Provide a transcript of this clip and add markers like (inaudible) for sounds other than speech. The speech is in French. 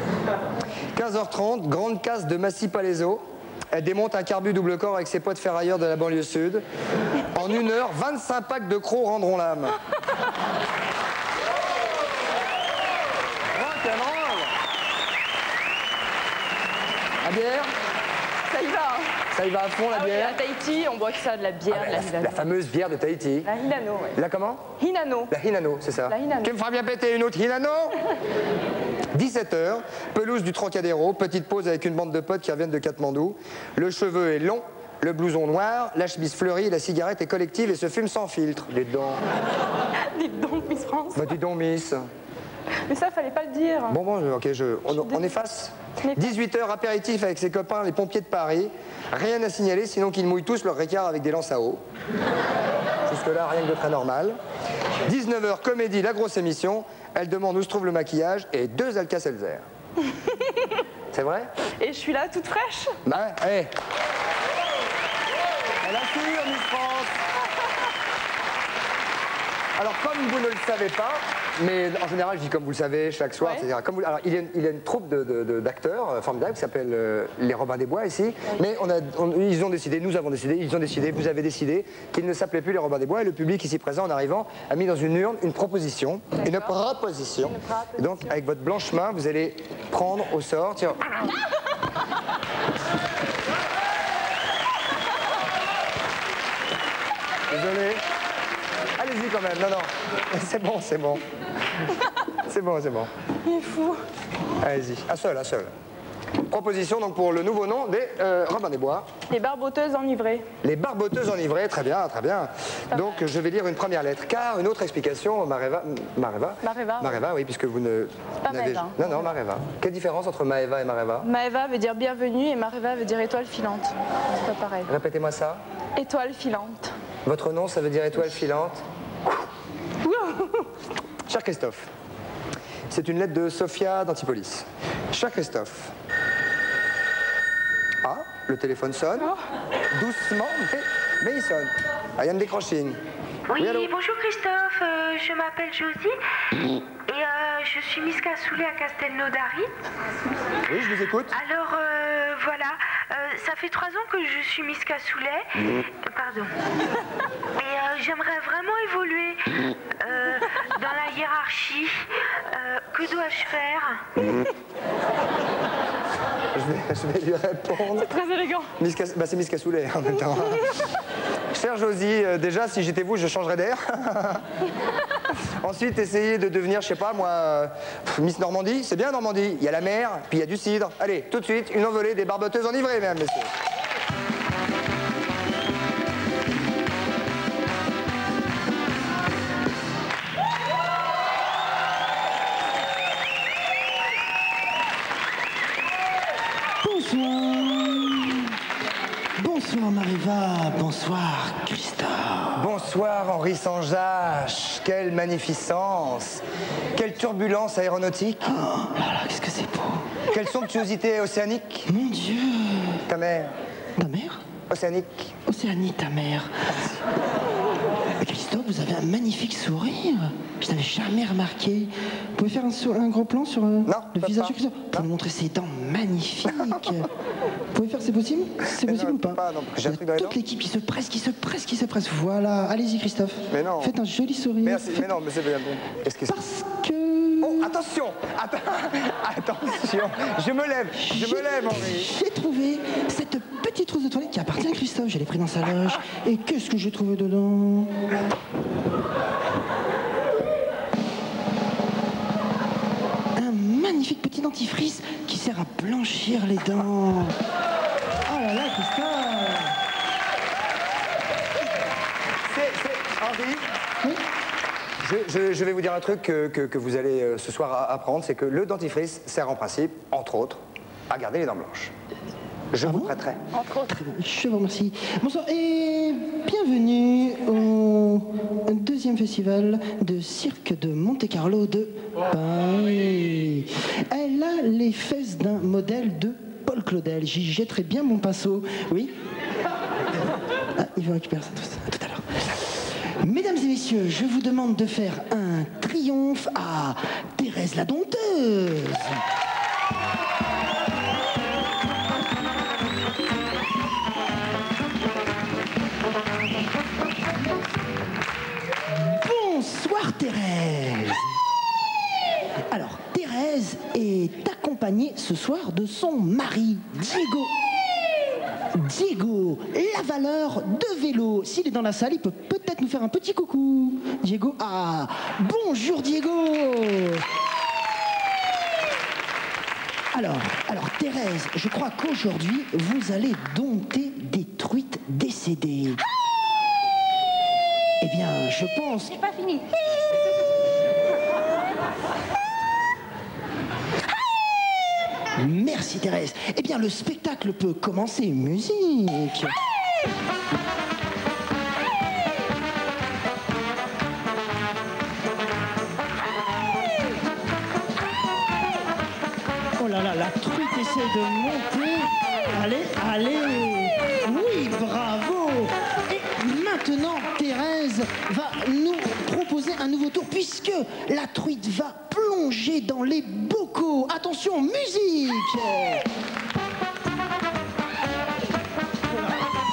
15h30, grande casse de Massy Palaiso. Elle démonte un carbu double corps avec ses potes ferrailleurs de la banlieue sud. En une heure, 25 packs de crocs rendront l'âme. Rock'n'roll La bière Ça y va. Hein. Ça y va à fond la Ah oui, bière à Tahiti, on boit que ça, de la bière, Ah, de la, la Hinano. la fameuse bière de Tahiti. La Hinano, ouais. La comment? Hinano. La Hinano, c'est ça La Hinano. Tu me feras bien péter une autre Hinano 17h, (laughs) pelouse du Trocadéro, petite pause avec une bande de potes qui reviennent de Katmandou. Le cheveu est long, le blouson noir, la chemise fleurie, la cigarette est collective et se fume sans filtre. Les dents. (laughs) Dites donc, Miss France. Bah dis donc, Miss. Mais ça, fallait pas le dire. Bon, bon, ok, je, on, on efface? 18h apéritif avec ses copains, les pompiers de Paris. Rien à signaler, sinon qu'ils mouillent tous leur récart avec des lances à eau. Jusque-là, rien que de très normal. 19h, comédie, la grosse émission. Elle demande où se trouve le maquillage et deux Alka-Seltzer. (laughs) C'est vrai? Et je suis là, toute fraîche. Bah, ouais. Elle assure, Miss France. Alors, comme vous ne le savez pas, mais en général, je dis comme vous le savez chaque soir, Ouais. etc. Comme vous- alors, il, y a, il y a une troupe de- de- de- d'acteurs euh, formidables qui s'appelle euh, les Robins des Bois ici. Mais on a, on- ils ont décidé, nous avons décidé, ils ont décidé, vous avez décidé qu'ils ne s'appelaient plus les Robins des Bois. Et le public ici présent, en arrivant, a mis dans une urne une proposition. Une proposition. Et donc, avec votre blanche main, vous allez prendre au sort. Tiens. (laughs) Désolé. Allez-y quand même, non, non. (laughs) C'est bon, c'est bon. (laughs) C'est bon, c'est bon. Il est fou. Allez-y. Un seul, un seul. Proposition donc pour le nouveau nom des euh, Robins des Bois. Les barboteuses enivrées. Les barboteuses enivrées, très bien, très bien. Donc je vais lire une première lettre. Car une autre explication, Mareva. Mareva Mareva, oui. Mareva, oui, puisque vous ne. pas Maëva. Non, non, Mareva. Quelle différence entre Maeva et Mareva? Maeva veut dire bienvenue et Mareva veut dire étoile filante. C'est pas pareil. Répétez-moi ça. Étoile filante. Votre nom, ça veut dire étoile filante? Cher Christophe, c'est une lettre de Sophia d'Antipolis. Cher Christophe. Ah, le téléphone sonne. Doucement, mais, mais il sonne. Ah, il y a une décrochine. Oui, bonjour Christophe, euh, je m'appelle Josie et euh, je suis Miss Cassoulet à Castelnaudary. Oui, je vous écoute. Alors euh, voilà, euh, ça fait trois ans que je suis Miss Cassoulet. Euh, Pardon. (laughs) Et euh, j'aimerais vraiment évoluer euh, dans la hiérarchie. Euh, que dois-je faire? Je vais, je vais lui répondre. Très élégant. Miss Cass- bah, c'est Miss Cassoulet en même temps. (laughs) Cher Josie, euh, déjà, si j'étais vous, je changerais d'air. (laughs) Ensuite, essayez de devenir, je sais pas moi, euh, Miss Normandie. C'est bien Normandie. Il y a la mer, puis il y a du cidre. Allez, tout de suite, une envolée des barboteuses enivrées, mesdames, messieurs. Bonsoir Christophe. Bonsoir Henri Sanjache. Quelle magnificence. Quelle turbulence aéronautique. Oh là là, qu'est-ce que c'est beau. Quelle somptuosité océanique. Mon Dieu. Ta mère. Ta mère? Océanique. Océanie, ta mère. Christophe, vous avez un magnifique sourire. Je n'avais jamais remarqué. Vous pouvez faire un, gros plan sur euh, le visage de Christophe Pour nous montrer ses dents magnifiques. (laughs) vous pouvez faire, c'est possible? C'est possible non, ou pas, pas, non, Il y a Toute l'équipe qui se presse, qui se presse, qui se presse. Voilà, allez-y Christophe. Mais non. Faites un joli sourire. Merci, Faites- mais non, mais c'est bien que Parce que... Attention Atten- (laughs) Attention Je me lève Je me lève, Henri J'ai trouvé cette petite trousse de toilette qui appartient à Christophe. Je l'ai pris dans sa loge. Et qu'est-ce que j'ai trouvé dedans? Un magnifique petit dentifrice qui sert à blanchir les dents. Oh là là, Christophe C'est, c'est- Henri je- je vais vous dire un truc que, que- que vous allez euh, ce soir apprendre, c'est que le dentifrice sert en principe, entre autres, à garder les dents blanches. Je vous prêterai. Entre autres. Je vous remercie. Bonsoir et bienvenue au deuxième festival de cirque de Monte-Carlo de Paris. Elle a les fesses d'un modèle de Paul Claudel. J'y jetterai bien mon pinceau. Oui Ah, il veut récupérer ça tout, tout à l'heure. Mesdames et messieurs, je vous demande de faire un triomphe à Thérèse la dompteuse. Bonsoir Thérèse. Alors, Thérèse est accompagnée ce soir de son mari, Diego. Diego, la valeur de vélo. S'il est dans la salle, il peut peut-être nous faire un petit coucou. Diego, ah, bonjour Diego. Alors, alors Thérèse, je crois qu'aujourd'hui, vous allez dompter des truites décédées. Eh bien, je pense... C'est pas fini. Merci Thérèse. Eh bien, le spectacle peut commencer. Musique. Oh là là, la truite essaie de monter. Allez, allez. Oui, bravo. Et maintenant, Thérèse va nous proposer un nouveau tour puisque la truite va plonger dans les. Attention, musique. Là.